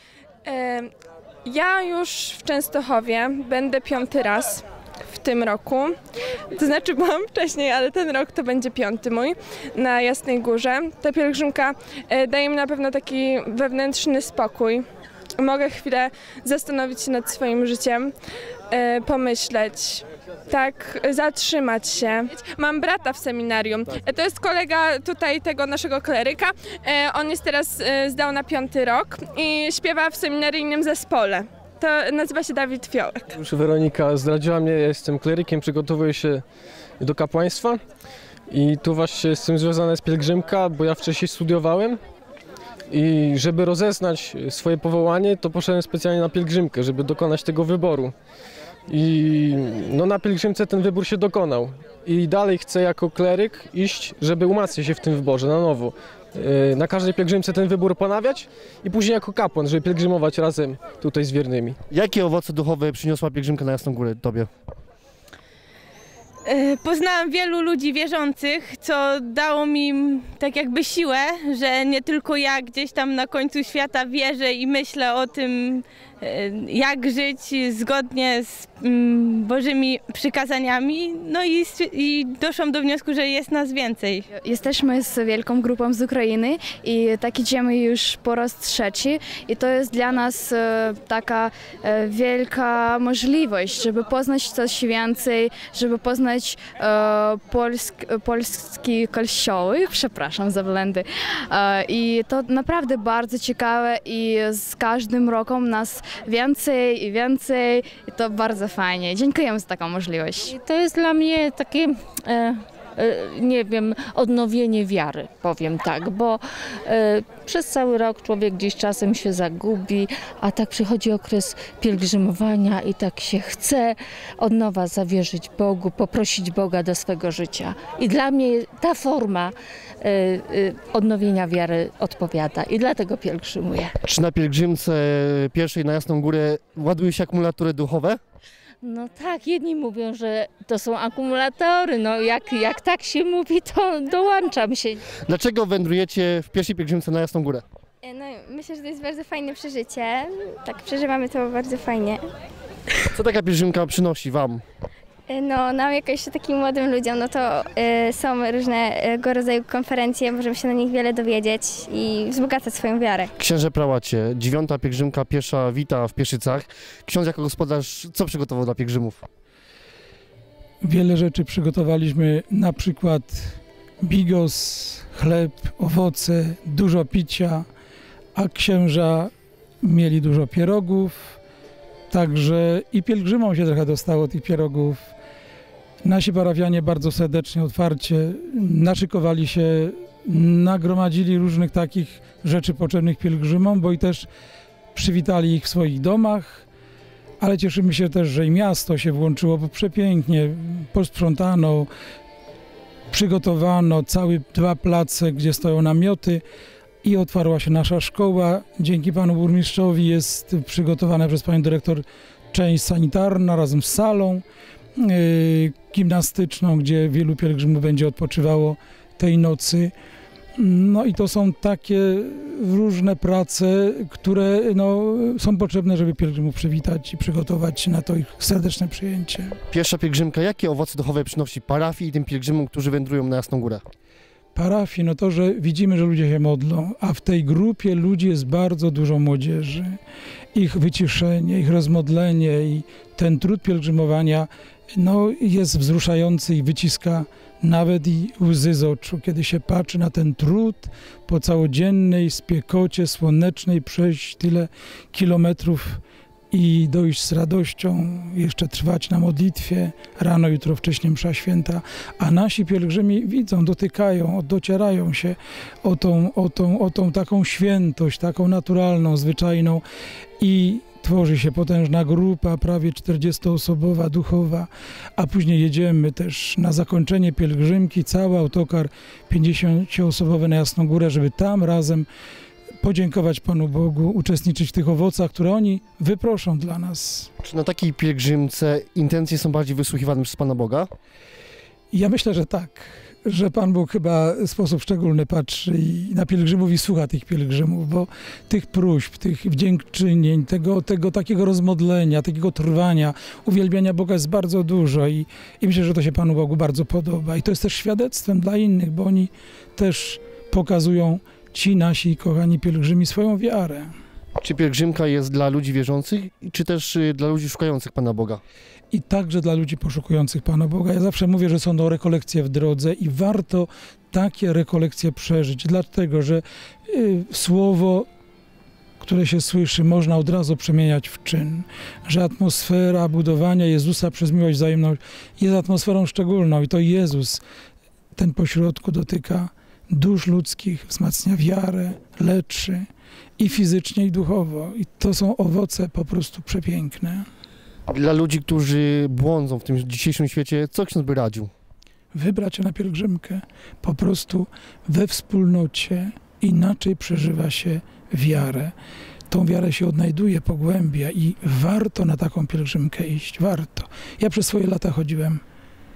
E, Ja już w Częstochowie będę piąty raz w tym roku. To znaczy byłam wcześniej, ale ten rok to będzie piąty mój na Jasnej Górze. Ta pielgrzymka e, daje mi na pewno taki wewnętrzny spokój. Mogę chwilę zastanowić się nad swoim życiem, e, pomyśleć, tak, zatrzymać się. Mam brata w seminarium. E, To jest kolega tutaj tego naszego kleryka. E, On jest teraz, e, zdał na piąty rok i śpiewa w seminaryjnym zespole. To nazywa się Dawid Fiołek. Już Weronika zdradziła mnie, ja jestem klerykiem, przygotowuję się do kapłaństwa i tu właśnie z tym związana jest pielgrzymka, bo ja wcześniej studiowałem i żeby rozeznać swoje powołanie, to poszedłem specjalnie na pielgrzymkę, żeby dokonać tego wyboru. I no na pielgrzymce ten wybór się dokonał. I dalej chcę jako kleryk iść, żeby umacniać się w tym wyborze na nowo. Yy, Na każdej pielgrzymce ten wybór ponawiać i później jako kapłan, żeby pielgrzymować razem tutaj z wiernymi. Jakie owoce duchowe przyniosła pielgrzymka na Jasną Górę tobie? E, Poznałam wielu ludzi wierzących, co dało mi tak jakby siłę, że nie tylko ja gdzieś tam na końcu świata wierzę i myślę o tym, jak żyć zgodnie z mm, Bożymi przykazaniami. No i, i doszłam do wniosku, że jest nas więcej. Jesteśmy z wielką grupą z Ukrainy i tak idziemy już po raz trzeci i to jest dla nas e, taka e, wielka możliwość, żeby poznać coś więcej, żeby poznać e, polsk, polski kościoły, przepraszam za. E, I to naprawdę bardzo ciekawe i z każdym rokiem nas więcej i więcej i to bardzo fajnie. Dziękujemy za taką możliwość. I to jest dla mnie takie, e, e, nie wiem, odnowienie wiary, powiem tak, bo e, przez cały rok człowiek gdzieś czasem się zagubi, a tak przychodzi okres pielgrzymowania i tak się chce od nowa zawierzyć Bogu, poprosić Boga do swego życia. I dla mnie ta forma e, e, odnowienia wiary odpowiada i dlatego pielgrzymuję. Czy na pielgrzymce pierwszej na Jasną Górę ładują się akumulatory duchowe? No tak, jedni mówią, że to są akumulatory. No jak, jak tak się mówi, to dołączam się. Dlaczego wędrujecie w pierwszej pielgrzymce na Jasną Górę? No, myślę, że to jest bardzo fajne przeżycie. Tak, przeżywamy to bardzo fajnie. Co taka pielgrzymka przynosi wam? No, nam jakoś takim młodym ludziom, no to y, są różnego rodzaju konferencje, możemy się na nich wiele dowiedzieć i wzbogacać swoją wiarę. Księże Prałacie, dziewiąta pielgrzymka piesza wita w Pieszycach. Ksiądz jako gospodarz co przygotował dla pielgrzymów? Wiele rzeczy przygotowaliśmy, na przykład bigos, chleb, owoce, dużo picia, a księża mieli dużo pierogów, także i pielgrzymom się trochę dostało tych pierogów. Nasi parafianie bardzo serdecznie, otwarcie naszykowali się, nagromadzili różnych takich rzeczy potrzebnych pielgrzymom, bo i też przywitali ich w swoich domach, ale cieszymy się też, że i miasto się włączyło, bo przepięknie posprzątano, przygotowano całe dwa place, gdzie stoją namioty i otwarła się nasza szkoła. Dzięki panu burmistrzowi jest przygotowana przez panią dyrektor część sanitarna razem z salą gimnastyczną, gdzie wielu pielgrzymów będzie odpoczywało tej nocy. No i to są takie różne prace, które no, są potrzebne, żeby pielgrzymów przywitać i przygotować na to ich serdeczne przyjęcie. Pierwsza pielgrzymka, jakie owoce duchowe przynosi parafii i tym pielgrzymom, którzy wędrują na Jasną Górę? Parafii, no to, że widzimy, że ludzie się modlą, a w tej grupie ludzi jest bardzo dużo młodzieży. Ich wyciszenie, ich rozmodlenie i ten trud pielgrzymowania no, jest wzruszający i wyciska nawet i łzy z oczu, kiedy się patrzy na ten trud po całodziennej spiekocie słonecznej przejść tyle kilometrów i dojść z radością, jeszcze trwać na modlitwie, rano, jutro wcześniej msza święta, a nasi pielgrzymi widzą, dotykają, docierają się o tą, o tą, o tą taką świętość, taką naturalną, zwyczajną. I tworzy się potężna grupa, prawie 40-osobowa, duchowa, a później jedziemy też na zakończenie pielgrzymki, cały autokar 50-osobowy na Jasną Górę, żeby tam razem podziękować Panu Bogu, uczestniczyć w tych owocach, które oni wyproszą dla nas. Czy na takiej pielgrzymce intencje są bardziej wysłuchiwane przez Pana Boga? Ja myślę, że tak. że Pan Bóg chyba w sposób szczególny patrzy i na pielgrzymów i słucha tych pielgrzymów, bo tych próśb, tych wdziękczynień, tego, tego takiego rozmodlenia, takiego trwania, uwielbiania Boga jest bardzo dużo i, i myślę, że to się Panu Bogu bardzo podoba. I to jest też świadectwem dla innych, bo oni też pokazują ci nasi kochani pielgrzymi swoją wiarę. Czy pielgrzymka jest dla ludzi wierzących, czy też y, dla ludzi szukających Pana Boga? i także dla ludzi poszukujących Pana Boga. Ja zawsze mówię, że są to rekolekcje w drodze i warto takie rekolekcje przeżyć, dlatego że y, słowo, które się słyszy, można od razu przemieniać w czyn, że atmosfera budowania Jezusa przez miłość wzajemną jest atmosferą szczególną i to Jezus ten pośrodku dotyka dusz ludzkich, wzmacnia wiarę, leczy i fizycznie, i duchowo. I to są owoce po prostu przepiękne. Dla ludzi, którzy błądzą w tym dzisiejszym świecie, co ksiądz by radził? wybrać się na pielgrzymkę. Po prostu we wspólnocie inaczej przeżywa się wiarę. Tą wiarę się odnajduje, pogłębia i warto na taką pielgrzymkę iść. Warto. Ja przez swoje lata chodziłem